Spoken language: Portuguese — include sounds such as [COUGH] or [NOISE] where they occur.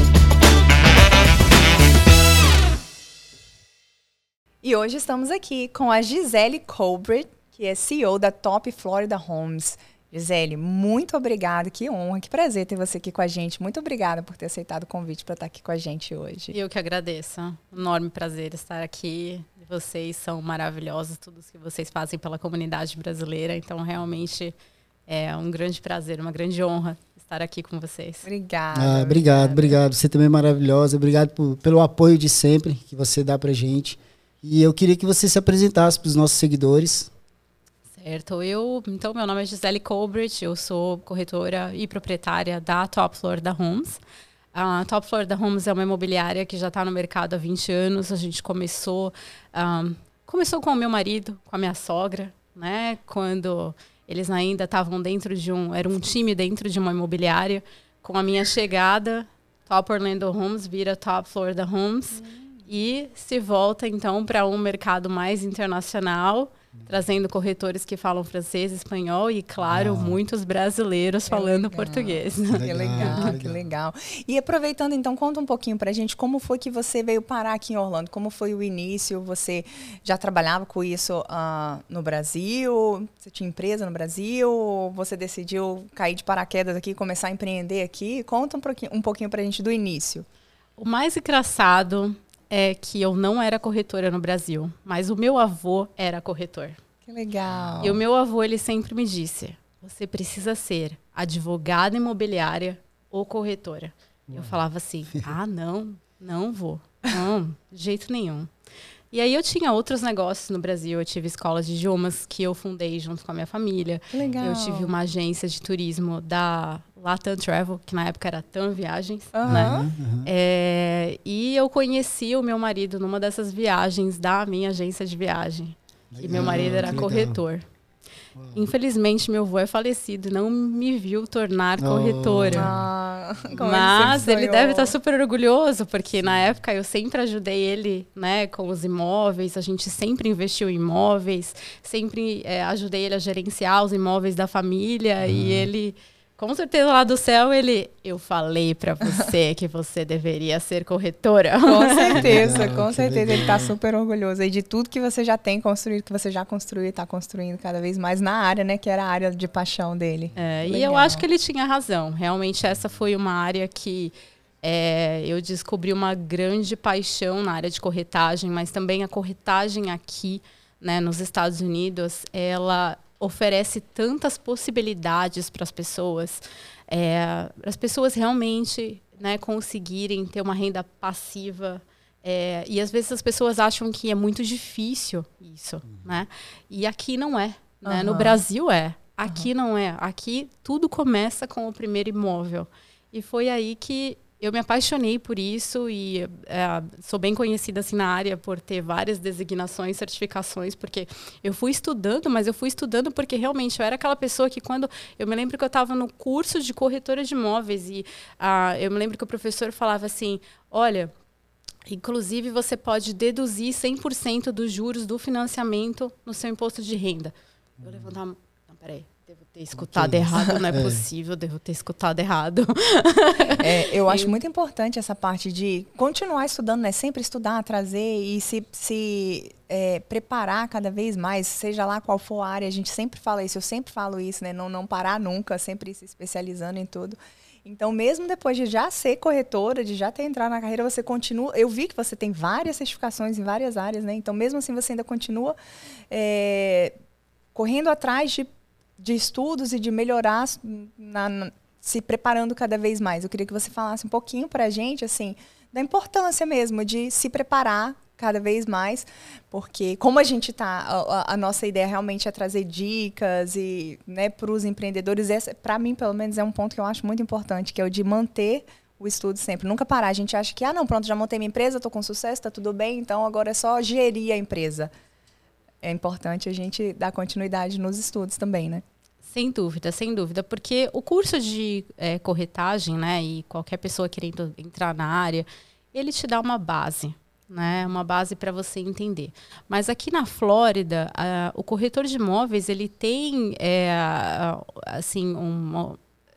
E hoje estamos aqui com a Gisele Colbert, que é CEO da Top Florida Homes. Gisele, muito obrigada, que honra, que prazer ter você aqui com a gente. Muito obrigada por ter aceitado o convite para estar aqui com a gente hoje. Eu que agradeço. Enorme prazer estar aqui. Vocês são maravilhosos, tudo que vocês fazem pela comunidade brasileira. Então, realmente é um grande prazer, uma grande honra estar aqui com vocês. Obrigada. Ah, obrigado, obrigado. Você também é maravilhosa. Obrigado por, pelo apoio de sempre que você dá para gente. E eu queria que você se apresentasse para os nossos seguidores. Certo. Eu, então, meu nome é Gisele Colbert, eu sou corretora e proprietária da Top Florida Homes. A Top Florida Homes é uma imobiliária que já está no mercado há 20 anos. A gente começou, um, começou com o meu marido, com a minha sogra, né? Quando eles ainda estavam dentro de um, era um time dentro de uma imobiliária. Com a minha chegada, Top Orlando Homes vira Top Florida Homes uhum. e se volta então para um mercado mais internacional trazendo corretores que falam francês, espanhol e, claro, ah. muitos brasileiros que falando legal. português. Que legal, que legal, que legal. E aproveitando, então, conta um pouquinho pra gente como foi que você veio parar aqui em Orlando, como foi o início, você já trabalhava com isso uh, no Brasil, você tinha empresa no Brasil, você decidiu cair de paraquedas aqui e começar a empreender aqui? Conta um pouquinho, um pouquinho pra gente do início. O mais engraçado é que eu não era corretora no Brasil, mas o meu avô era corretor. Que legal. E o meu avô, ele sempre me disse: você precisa ser advogada imobiliária ou corretora. Uau. Eu falava assim: [LAUGHS] ah, não, não vou. Não, de jeito nenhum. E aí eu tinha outros negócios no Brasil. Eu tive escolas de idiomas que eu fundei junto com a minha família. Que legal. Eu tive uma agência de turismo da Latam Travel, que na época era TAM Viagens, uhum. né? Uhum. É, e eu conheci o meu marido numa dessas viagens da minha agência de viagem. Legal, e meu marido era corretor. Infelizmente, meu avô é falecido, não me viu tornar oh. corretora. Ah, [LAUGHS] Mas ele, ele deve estar super orgulhoso, porque na época eu sempre ajudei ele né, com os imóveis, a gente sempre investiu em imóveis, sempre é, ajudei ele a gerenciar os imóveis da família uhum. e ele com certeza lá do céu ele, eu falei para você que você deveria ser corretora. Com [LAUGHS] certeza, legal, com certeza legal. ele está super orgulhoso aí de tudo que você já tem construído, que você já construiu e está construindo cada vez mais na área, né, que era a área de paixão dele. É, e eu acho que ele tinha razão. Realmente essa foi uma área que é, eu descobri uma grande paixão na área de corretagem, mas também a corretagem aqui, né, nos Estados Unidos, ela oferece tantas possibilidades para as pessoas, é, as pessoas realmente né, conseguirem ter uma renda passiva. É, e às vezes as pessoas acham que é muito difícil isso, uhum. né? E aqui não é. Né? Uhum. No Brasil é. Aqui uhum. não é. Aqui tudo começa com o primeiro imóvel. E foi aí que eu me apaixonei por isso e é, sou bem conhecida assim na área por ter várias designações, certificações, porque eu fui estudando, mas eu fui estudando porque realmente eu era aquela pessoa que quando eu me lembro que eu estava no curso de corretora de imóveis e ah, eu me lembro que o professor falava assim, olha, inclusive você pode deduzir 100% dos juros do financiamento no seu imposto de renda. Eu levantava, não, peraí, Devo ter escutado errado, não é, [LAUGHS] é, possível, devo ter escutado errado. É, eu [LAUGHS] acho muito importante essa parte de continuar estudando, né? Sempre estudar, trazer e se, se é, preparar cada vez mais, seja lá qual for a área. A gente sempre fala isso, eu sempre falo isso, né? Não, não parar nunca, sempre se especializando em tudo. Então, mesmo depois de já ser corretora, de já ter entrado na carreira, você continua. Eu vi que você tem várias certificações em várias áreas, né? Então, mesmo assim, você ainda continua é, correndo atrás de de estudos e de melhorar na, na, se preparando cada vez mais. Eu queria que você falasse um pouquinho para a gente, assim, da importância mesmo de se preparar cada vez mais, porque como a gente está, a, a, nossa ideia realmente é trazer dicas e, né, para os empreendedores, para mim pelo menos é um ponto que eu acho muito importante, que é o de manter o estudo sempre, nunca parar. A gente acha que ah não, pronto, já montei minha empresa, estou com sucesso, está tudo bem, então agora é só gerir a empresa é importante a gente dar continuidade nos estudos também, né? Sem dúvida, sem dúvida, porque o curso de é, corretagem, né, e qualquer pessoa querendo entrar na área, ele te dá uma base, né? Uma base para você entender. Mas aqui na Flórida, uh, o corretor de imóveis ele tem é, assim um,